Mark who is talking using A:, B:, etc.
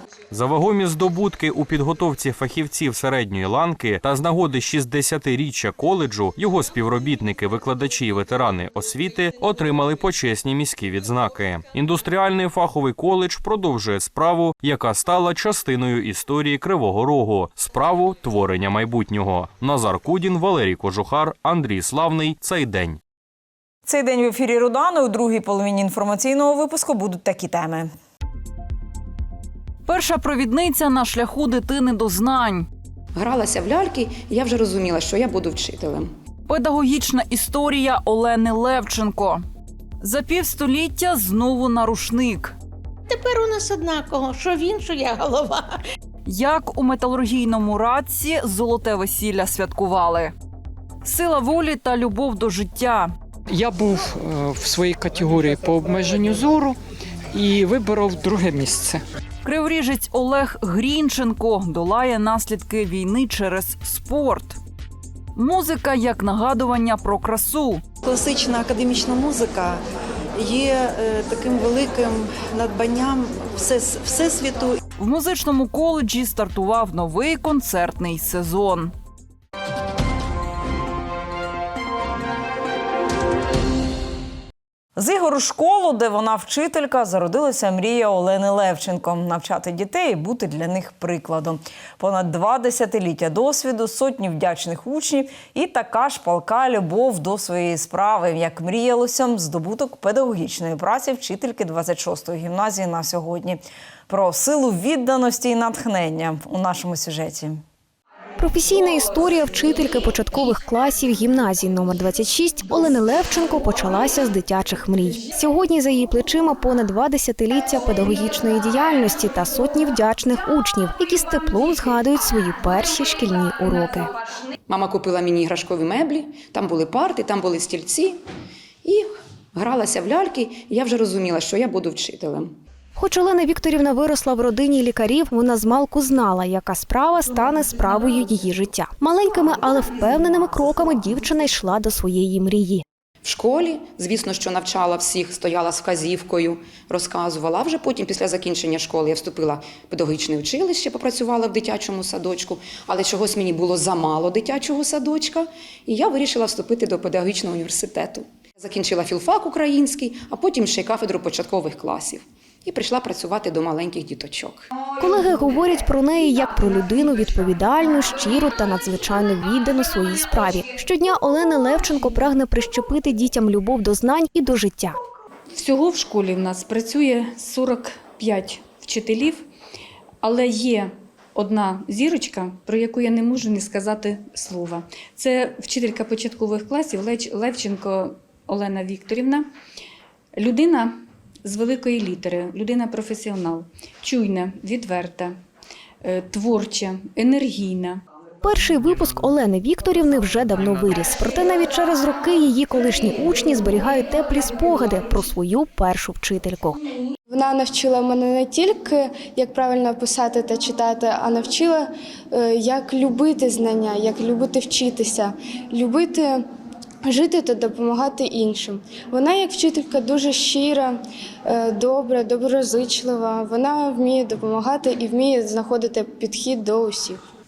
A: За вагомі здобутки у підготовці фахівців середньої ланки та з нагоди 60-річчя коледжу його співробітники, викладачі і ветерани освіти отримали почесні міські відзнаки. Індустріальний фаховий коледж продовжує справу, яка стала частиною історії Кривого Рогу, справу творення майбутнього. Назар Кудін, Валерій Кожухар, Андрій Славний. Цей день.
B: Цей день в ефірі Рудани у другій половині інформаційного випуску будуть такі теми.
C: Перша провідниця на шляху дитини до знань.
D: Гралася в ляльки, і я вже розуміла, що я буду вчителем.
C: Педагогічна історія Олени Левченко. За півстоліття знову на рушник.
E: Тепер у нас однаково, що він, що я голова.
C: Як у металургійному радці золоте весілля святкували. Сила волі та любов до життя.
F: Я був е, в своїй категорії по обмеженню зору і виборов друге місце.
C: Криворіжець Олег Грінченко долає наслідки війни через спорт. Музика як нагадування про красу.
G: Класична академічна музика є е, таким великим надбанням всес- всесвіту.
C: В музичному коледжі стартував новий концертний сезон.
B: З ігор школу, де вона вчителька, зародилася мрія Олени Левченко навчати дітей і бути для них прикладом. Понад два десятиліття досвіду, сотні вдячних учнів і така ж палка любов до своєї справи, як мріялося здобуток педагогічної праці вчительки 26-ї гімназії на сьогодні. Про силу відданості і натхнення у нашому сюжеті.
H: Професійна історія вчительки початкових класів гімназії номер 26 Олени Левченко почалася з дитячих мрій. Сьогодні за її плечима понад два десятиліття педагогічної діяльності та сотні вдячних учнів, які з теплом згадують свої перші шкільні уроки.
D: Мама купила мені іграшкові меблі, там були парти, там були стільці. І гралася в ляльки, і я вже розуміла, що я буду вчителем.
H: Хоч Олена Вікторівна виросла в родині лікарів, вона змалку знала, яка справа стане справою її життя. Маленькими, але впевненими кроками дівчина йшла до своєї мрії.
D: В школі, звісно, що навчала всіх, стояла з вказівкою, розказувала. Вже потім, після закінчення школи, я вступила в педагогічне училище, попрацювала в дитячому садочку, але чогось мені було замало дитячого садочка, і я вирішила вступити до педагогічного університету. Закінчила філфак український, а потім ще й кафедру початкових класів. І прийшла працювати до маленьких діточок.
H: Колеги говорять про неї як про людину відповідальну, щиру та надзвичайно віддану своїй справі. Щодня Олена Левченко прагне прищепити дітям любов до знань і до життя.
I: Всього в школі в нас працює 45 вчителів, але є одна зірочка, про яку я не можу не сказати слова. Це вчителька початкових класів Левченко Олена Вікторівна. Людина з великої літери, людина професіонал, чуйна, відверта, е, творча, енергійна.
H: Перший випуск Олени Вікторівни вже давно виріс. Проте навіть через роки її колишні учні зберігають теплі спогади про свою першу вчительку.
J: Вона навчила мене не тільки як правильно писати та читати, а навчила е, як любити знання, як любити вчитися, любити жити та допомагати іншим. Вона, як вчителька, дуже щира, е, добра, доброзичлива. Вона вміє допомагати і вміє знаходити підхід до усіх.